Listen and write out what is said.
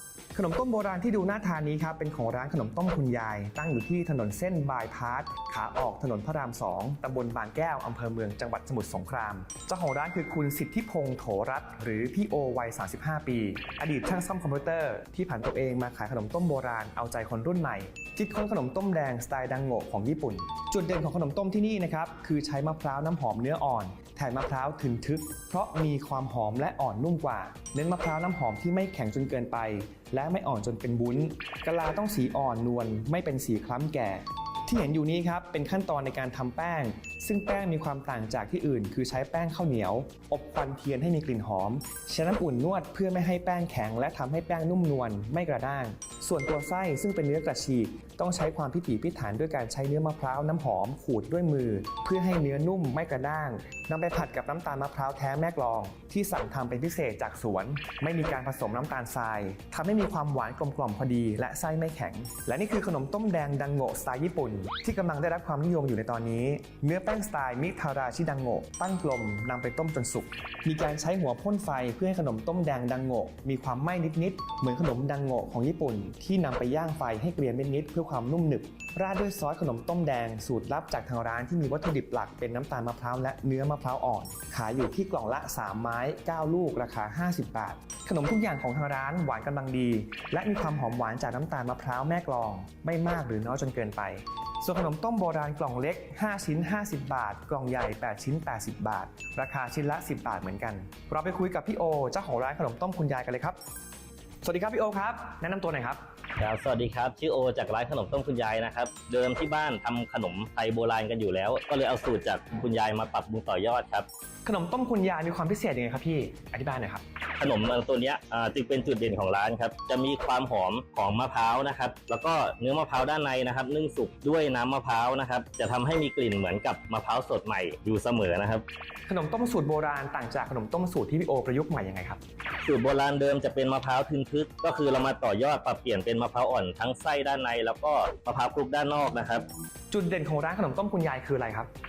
ขนมต้มโบราณที่ดูน่าทานนี้ครับเป็นของร้านขนมต้มคุณยาย ตั้งอยู่ที่ถนนเส้นบายพาสขาออกถนนพระรามสองตำบลบางแก้ว อำเภอเมืองจังหวัดสมุทรสงคราม เจ้าของร้านคือคุณสิทธิพงษ์โถรัตหรือพี่โอวัย 35 ปี อดีตช่างซ่อมคอมพิวเตอร์ที่ผ่านตัวเองมาขายขนมต้มโบราณเอาใจคนรุ่นใหม่คิดค้นขนมต้มแดงสไตล์ดังโงะของญี่ปุ่น จุดเด่นของขนมต้มที่นี่นะครับคือใช้มะพร้าวน้ำหอมเนื้ออ่อนแทนมะพร้าวถึงทึก เพราะมีความหอมและอ่อนนุ่มกว่า เน้นมะพร้าวน้ำหอมที่ไม่แข็งจนเกินไป และไม่อ่อนจนเป็นบุ้นกะลาต้องสีอ่อนนวลไม่เป็นสีคล้ำแก่ ที่เห็นอยู่นี้ครับเป็นขั้นตอนในการทำแป้ง ซึ่งแป้งมีความต่างจากที่อื่น คือใช้แป้งข้าวเหนียว อบควันเทียนให้มีกลิ่นหอมใช้น้ำอุ่นนวดเพื่อไม่ให้แป้งแข็ง และทำให้แป้งนุ่มนวลไม่กระด้าง ส่วนตัวไส้ซึ่งเป็นเนื้อกระฉีกต้องใช้ความพิถีพิถันด้วยการใช้เนื้อมะพร้าวน้ำหอมขูดด้วยมือ เพื่อให้เนื้อนุ่มไม่กระด้างนำไปผัดกับน้ำตาลมะพร้าวแท้แม่กลอง ที่สั่งทำเป็นพิเศษจากสวน ไม่มีการผสมน้ำตาลทรายทำให้มีความหวานกลมกล่อมพอดี และไส้ไม่แข็ง และนี่คือขนมต้มแดงดังโงะสไตล์ญี่ปุ่นที่กำลังได้รับความนิยมอยู่ในตอนนี้ เนื้อแป้งสไตล์มิทาราชิดังโงะปั้นกลมนำไปต้มจนสุก มีการใช้หัวพ่นไฟเพื่อให้ขนมต้มแดงดังโงะมีความไหม้นิดๆ เหมือนขนมดังโงะของญี่ปุ่น ที่นำไปย่างไฟให้เกรียมนิดๆเพื่อความนุ่มหนึบราดด้วยซอสขนมต้มแดงสูตรลับจากทางร้านที่มีวัตถุดิบหลักเป็นน้ำตาลมะพร้าวและเนื้อมะพร้าวอ่อน ขายอยู่ที่กล่องละ 3 ไม้ 9 ลูกราคา 50 บาท ขนมทุกอย่างของทางร้านหวานกำลังดี และมีความหอมหวานจากน้ำตาลมะพร้าวแม่กลอง ไม่มากหรือน้อยจนเกินไป ส่วนขนมต้มโบราณกล่องเล็ก 5 ชิ้น 50 บาท กล่องใหญ่ 8 ชิ้น 80 บาท ราคาชิ้นละ 10 บาทเหมือนกัน เราไปคุยกับพี่โอ เจ้าของร้านขนมต้มคุณยายกันเลยครับ สวัสดีครับพี่โอครับ แนะนำตัวหน่อยครับ ครับสวัสดีครับ ชื่อโอจากร้านขนมต้มคุณยายนะครับ เดิมที่บ้านทำขนมไทยโบราณกันอยู่แล้ว ก็เลยเอาสูตรจากคุณยายมาปรับปรุงต่อยอดครับขนมต้มคุณยายมีความพิเศษยังไงครับพี่อธิบายหน่อยครับ ขนมตัวเนี้ยอ่าจึงเป็นจุดเด่นของร้านครับ จะมีความหอมของมะพร้าวนะครับ แล้วก็เนื้อมะพร้าวด้านในนะครับ นึ่งสุกด้วยน้ำมะพร้าวนะครับ จะทำให้มีกลิ่นเหมือนกับมะพร้าวสดใหม่อยู่เสมอนะครับ ขนมต้มสูตรโบราณต่างจากขนมต้มสูตรที่พี่โอประยุกต์ใหม่ยังไงครับ สูตรโบราณเดิมจะเป็นมะพร้าวทึนทึก ก็คือเรามาต่อยอดปรับเปลี่ยนเป็นมะพร้าวอ่อนทั้งไส้ด้านใน แล้วก็มะพร้าวคลุกด้านนอกนะครับ จุดเด่นของร้านขนมต้มคุณยายคืออะไรครับ